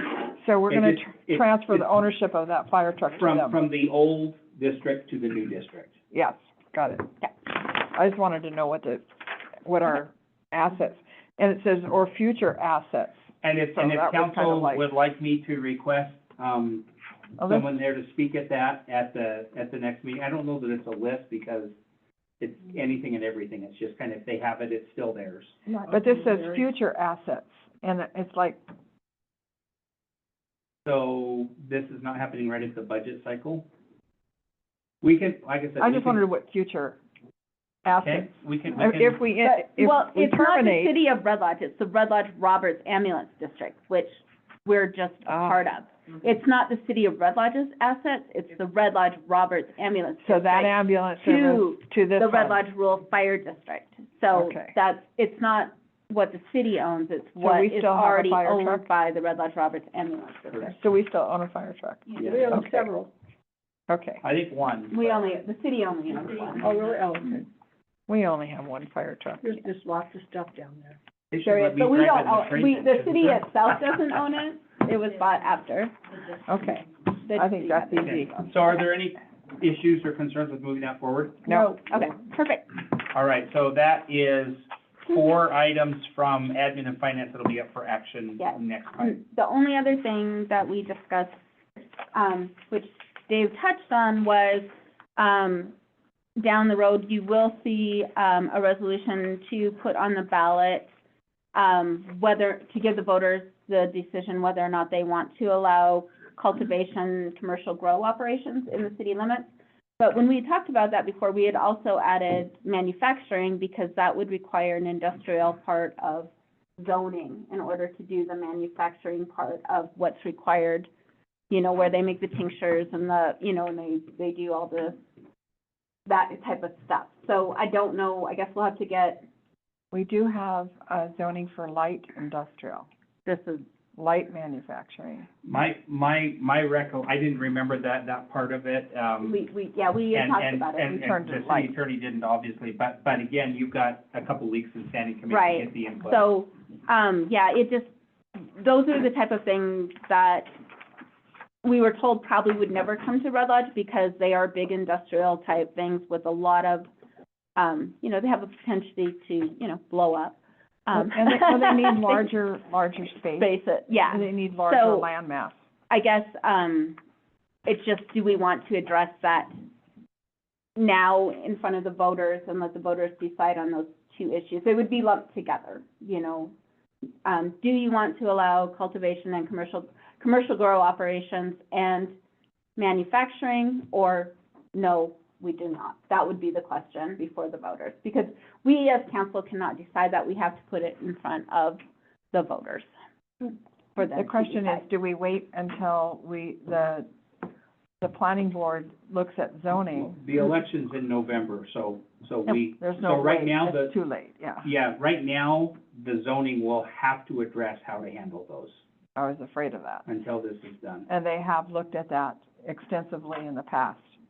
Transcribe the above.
So we're It gonna is- tr- it- transfer the it- ownership of that fire truck to From, them. from the old district to the new district. Yes, got it. Yeah. I just wanted to know what the, what our assets, and it says, or future assets. And if, So and if that was kind of council like- would like me to request, um, Oh, this- someone there to speak at that, at the, at the next meeting, I don't know that it's a list because it's anything and everything, it's just kind of, if they have it, it's still theirs. But this says future assets, and it- it's like, So this is not happening right at the budget cycle. We can, like I said. I we just can- wondered what future Okay, assets. we can, we can, If we, But- Well, if we it's not the terminate, city of Red Lodge, it's the Red Lodge Roberts Ambulance District, which we're just a Ah. part of. Mm-hmm. It's not the city of Red Lodge's assets, it's the Red Lodge Roberts Ambulance so that District ambulance service to to this the Red one. Lodge Rural Fire District. So Okay. that's, it's not what the city owns, it's what we is still have a already fire truck? owned by the Red Lodge Roberts Ambulance District. So we still own a fire truck, Yeah. We own Okay. several. okay. I think one. We but- only, the city only owns one. Oh, really? Oh, okay. We only have one fire truck. There's just lots of stuff down there. They should There let is, me but we drive don't in the own, freight we, then, the 'cause city they're- itself doesn't own it, it was bought after. Okay, The I think city that's got it. easy. Okay. So are there any issues or concerns with moving that forward? No, Okay, perfect. All right, so that is four items from admin and finance that'll be up for action Yes. next time. The only other thing that we discussed, um, which Dave touched on was, um, down the road, you will see, um, a resolution to put on the ballot, um, whether, to give the voters the decision whether or not they want to allow cultivation, commercial grow operations in the city limits. But when we talked about that before, we had also added manufacturing because that would require an industrial part of zoning in order to do the manufacturing part of what's required, you know, where they make the tinctures and the, you know, and they, they do all the, that type of stuff. So I don't know, I guess we'll have to get, we do have, uh, zoning for light industrial, this is, light manufacturing. My, my, my recol, I didn't remember that, that part of it, um. we, we, yeah, we had and- talked and- about it. And, We and turned the it city light. attorney didn't obviously, but, but again, you've got a couple weeks in standing committee Right. to get the input. So, um, yeah, it just, those are the type of things that we were told probably would never come to Red Lodge because they are big industrial type things with a lot of, um, you know, they have a potential to, you know, blow up. Um, And they, well, they need larger, larger space. Space it, yeah. They need larger So- land mass. I guess, um, it's just, do we want to address that now in front of the voters and let the voters decide on those two issues? They would be lumped together, you know? Um, do you want to allow cultivation and commercial, commercial grow operations and manufacturing? Or no, we do not? That would be the question before the voters. Because we as council cannot decide that. We have to put it in front of the voters for them Hmm. The to question is, decide. do we wait until we, the, the planning board looks at zoning? The election's in November, so, so we, There's no so right way, now, the, it's too late, yeah. yeah, right now, the zoning will have to address how to handle those I was afraid of that. until this is done. And they have looked at that extensively in the past